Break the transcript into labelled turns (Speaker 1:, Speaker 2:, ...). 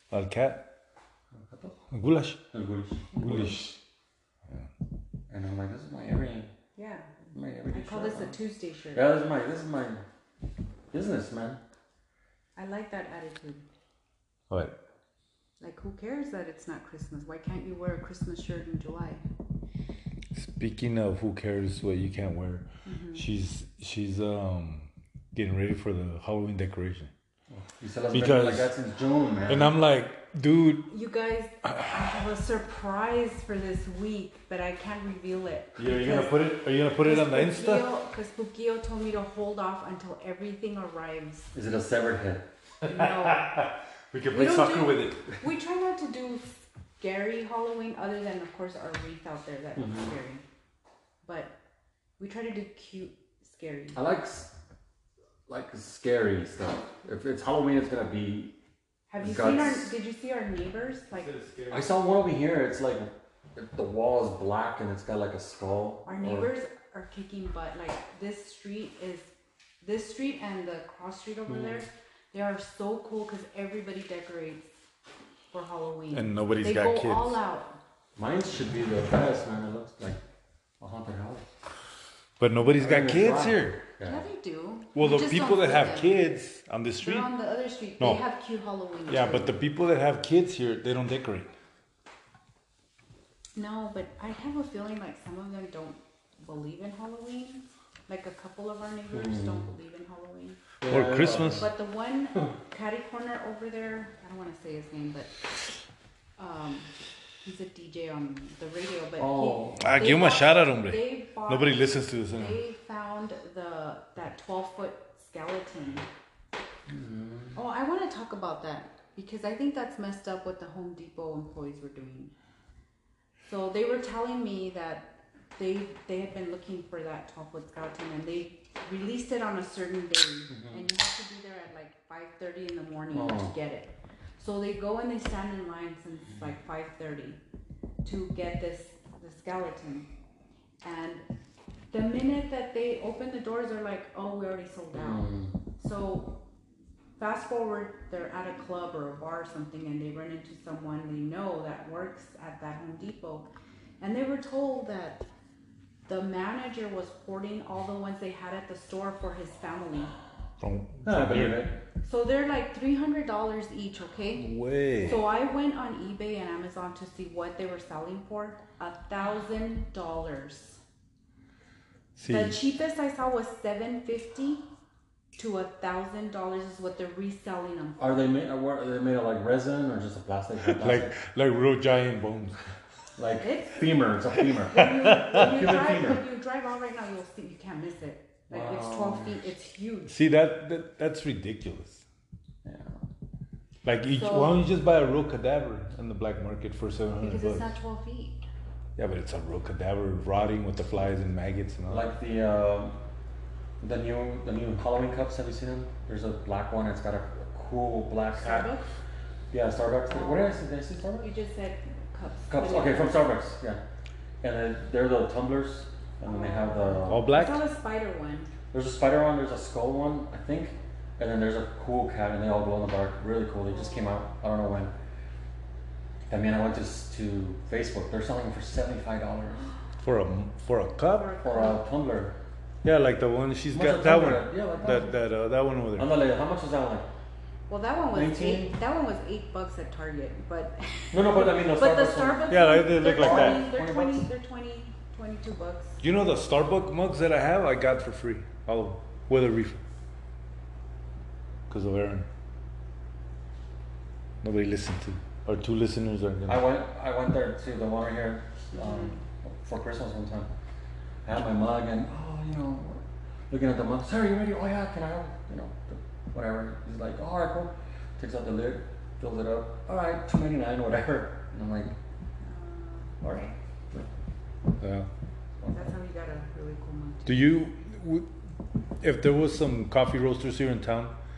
Speaker 1: Al cat? Goulash.
Speaker 2: El Gulish.
Speaker 1: Goulash.
Speaker 2: And I'm like, this is my every,
Speaker 3: Yeah,
Speaker 2: my
Speaker 3: I
Speaker 2: everyday
Speaker 3: call
Speaker 2: shirt,
Speaker 3: this a
Speaker 2: man.
Speaker 3: Tuesday shirt.
Speaker 2: Yeah, this is my, this is my business, man.
Speaker 3: I like that attitude.
Speaker 1: All right.
Speaker 3: Like, who cares that it's not Christmas? Why can't you wear a Christmas shirt in July?
Speaker 1: Speaking of who cares what you can't wear,
Speaker 3: Mm-hmm.
Speaker 1: she's she's um getting ready for the Halloween decoration.
Speaker 2: You said I've been
Speaker 1: Because-
Speaker 2: like that since June, man.
Speaker 1: And I'm like, dude.
Speaker 3: You guys, I have a surprise for this week, but I can't reveal it.
Speaker 1: Yeah, are you gonna put it? Are you gonna put it on the Insta?
Speaker 3: Because Pukio told me to hold off until everything arrives.
Speaker 2: Is it a severed head?
Speaker 3: No.
Speaker 1: We can
Speaker 3: We
Speaker 1: play
Speaker 3: don't
Speaker 1: soccer
Speaker 3: do-
Speaker 1: with it.
Speaker 3: we try not to do scary Halloween, other than, of course, our wreath out there that's
Speaker 1: Mm-hmm.
Speaker 3: scary. But we try to do cute, scary.
Speaker 2: I like s- like scary stuff. If it's Halloween, it's gonna be.
Speaker 3: Have you seen our,
Speaker 2: Guts.
Speaker 3: did you see our neighbors? Like,
Speaker 2: I saw one over here. It's like the wall is black and it's got like a skull.
Speaker 3: Our
Speaker 2: or-
Speaker 3: neighbors are kicking butt. Like this street is, this street and the cross street
Speaker 1: Hmm.
Speaker 3: over there, they are so cool because everybody decorates for Halloween.
Speaker 1: And nobody's
Speaker 3: they
Speaker 1: got
Speaker 3: go
Speaker 1: kids.
Speaker 3: all out.
Speaker 2: Mine should be the best, man. It looks like a haunted house.
Speaker 1: But nobody's got
Speaker 2: It's
Speaker 1: kids
Speaker 2: black.
Speaker 1: here.
Speaker 3: Yeah,
Speaker 2: Yeah.
Speaker 3: they do.
Speaker 1: Well,
Speaker 3: You
Speaker 1: the
Speaker 3: just
Speaker 1: people
Speaker 3: don't
Speaker 1: that
Speaker 3: see
Speaker 1: have
Speaker 3: them.
Speaker 1: kids on the street.
Speaker 3: They're on the other street.
Speaker 1: No.
Speaker 3: They have cute Halloween.
Speaker 1: Yeah,
Speaker 3: too.
Speaker 1: but the people that have kids here, they don't decorate.
Speaker 3: no, but I have a feeling like some of them don't believe in Halloween. Like a couple of our neighbors
Speaker 1: Hmm.
Speaker 3: don't believe in Halloween.
Speaker 1: or
Speaker 2: Yeah,
Speaker 1: Christmas.
Speaker 3: But the one catty corner over there, I don't want to say his name, but um, he's a DJ on the radio. But
Speaker 2: Oh.
Speaker 3: he,
Speaker 1: Ah,
Speaker 3: they
Speaker 1: give him a
Speaker 3: bought-
Speaker 1: shout out, hombre.
Speaker 3: They bought,
Speaker 1: Nobody listens to this anymore.
Speaker 3: They found the that twelve foot skeleton. Oh, I want to talk about that because I think that's messed up what the Home Depot employees were doing. So they were telling me that they they had been looking for that twelve foot skeleton and they released it on a certain day and you have to be there at like five thirty in the morning to
Speaker 2: Oh.
Speaker 3: get it. So they go and they stand in line since like five thirty to get this the skeleton. And the minute that they open the doors they're like, Oh, we already sold out.
Speaker 2: Mm.
Speaker 3: So fast forward, they're at a club or a bar or something, and they run into someone they know that works at that Home Depot, and they were told that the manager was hoarding all the ones they had at the store for his family.
Speaker 1: From,
Speaker 2: No, I believe it.
Speaker 3: So they're like three hundred dollars each, okay?
Speaker 1: Way.
Speaker 3: So I went on eBay and Amazon to see what they were selling for. A thousand dollars. The
Speaker 1: See,
Speaker 3: cheapest I saw was seven fifty to a thousand dollars is what they're reselling them
Speaker 2: Are they made? Are what- are they made of like resin or just a plastic?
Speaker 1: like like real giant bones.
Speaker 2: like
Speaker 3: It's-
Speaker 2: femur. It's a femur.
Speaker 3: when you, when you
Speaker 2: Give it
Speaker 3: drive,
Speaker 2: finger.
Speaker 3: when you drive out right now, you'll see you can't miss it. Like it's
Speaker 2: Wow.
Speaker 3: twelve feet. It's huge.
Speaker 1: See that, that that's ridiculous.
Speaker 2: yeah.
Speaker 1: Like, you,
Speaker 3: So-
Speaker 1: why don't you just buy a real cadaver in the black market for seven hundred
Speaker 3: Because it's
Speaker 1: bucks?
Speaker 3: not twelve feet.
Speaker 1: yeah, but it's a real cadaver rotting with the flies and maggots and all.
Speaker 2: Like the um the new the new Halloween cups. Have you seen them? There's a black one. It's got a cool black hat.
Speaker 3: Starbucks.
Speaker 2: Yeah, Starbucks. What did I say? Did I say Starbucks?
Speaker 3: You just said cups.
Speaker 2: Cups.
Speaker 3: but
Speaker 2: Okay,
Speaker 3: yeah.
Speaker 2: from Starbucks. Yeah. And then they're the tumblers, and then they have
Speaker 1: all
Speaker 2: the.
Speaker 3: I
Speaker 1: black.
Speaker 3: saw the spider one.
Speaker 2: There's a spider one. There's a skull one, I think. And then there's a cool cat, and they all glow in the dark. Really cool. They just came out. I don't know when. I mean, I went to s- to Facebook. They're selling for seventy five dollars
Speaker 1: For a for a cup?
Speaker 2: for a tumbler.
Speaker 1: Yeah, like the one she's
Speaker 2: Much
Speaker 1: got.
Speaker 2: a
Speaker 1: That
Speaker 2: tumbler.
Speaker 1: one.
Speaker 2: Yeah, like that
Speaker 1: that
Speaker 2: one.
Speaker 1: that uh, that one over there.
Speaker 2: Andale, how much is that one?
Speaker 3: Well, that one was
Speaker 2: 19?
Speaker 3: eight. That one was eight bucks at Target, but.
Speaker 2: No, no, but I mean the
Speaker 3: but the
Speaker 2: Starbucks one.
Speaker 3: Starbucks.
Speaker 1: Yeah, like,
Speaker 3: ones,
Speaker 1: they look
Speaker 3: they're
Speaker 1: like that.
Speaker 3: 20 They're
Speaker 2: 20
Speaker 3: twenty.
Speaker 2: bucks?
Speaker 3: They're 20, 22 bucks.
Speaker 1: You know the Starbucks mugs that I have? I got for free. All of them. With a refill. Because of Aaron. Nobody listened to. Our two listeners are
Speaker 2: I
Speaker 1: gonna.
Speaker 2: went I went there to the one right here um,
Speaker 3: Mm-hmm.
Speaker 2: for Christmas one time. I had my mug and oh you know looking at the mug, sir, you ready? Oh yeah, can I have you know the- whatever? He's like, oh, all right, cool. Takes out the lid, fills it up. All right, two ninety nine, whatever. And I'm like, all right.
Speaker 1: Yeah.
Speaker 3: That's how you got a really cool mug.
Speaker 1: Do you. w- If there was some coffee roasters here in town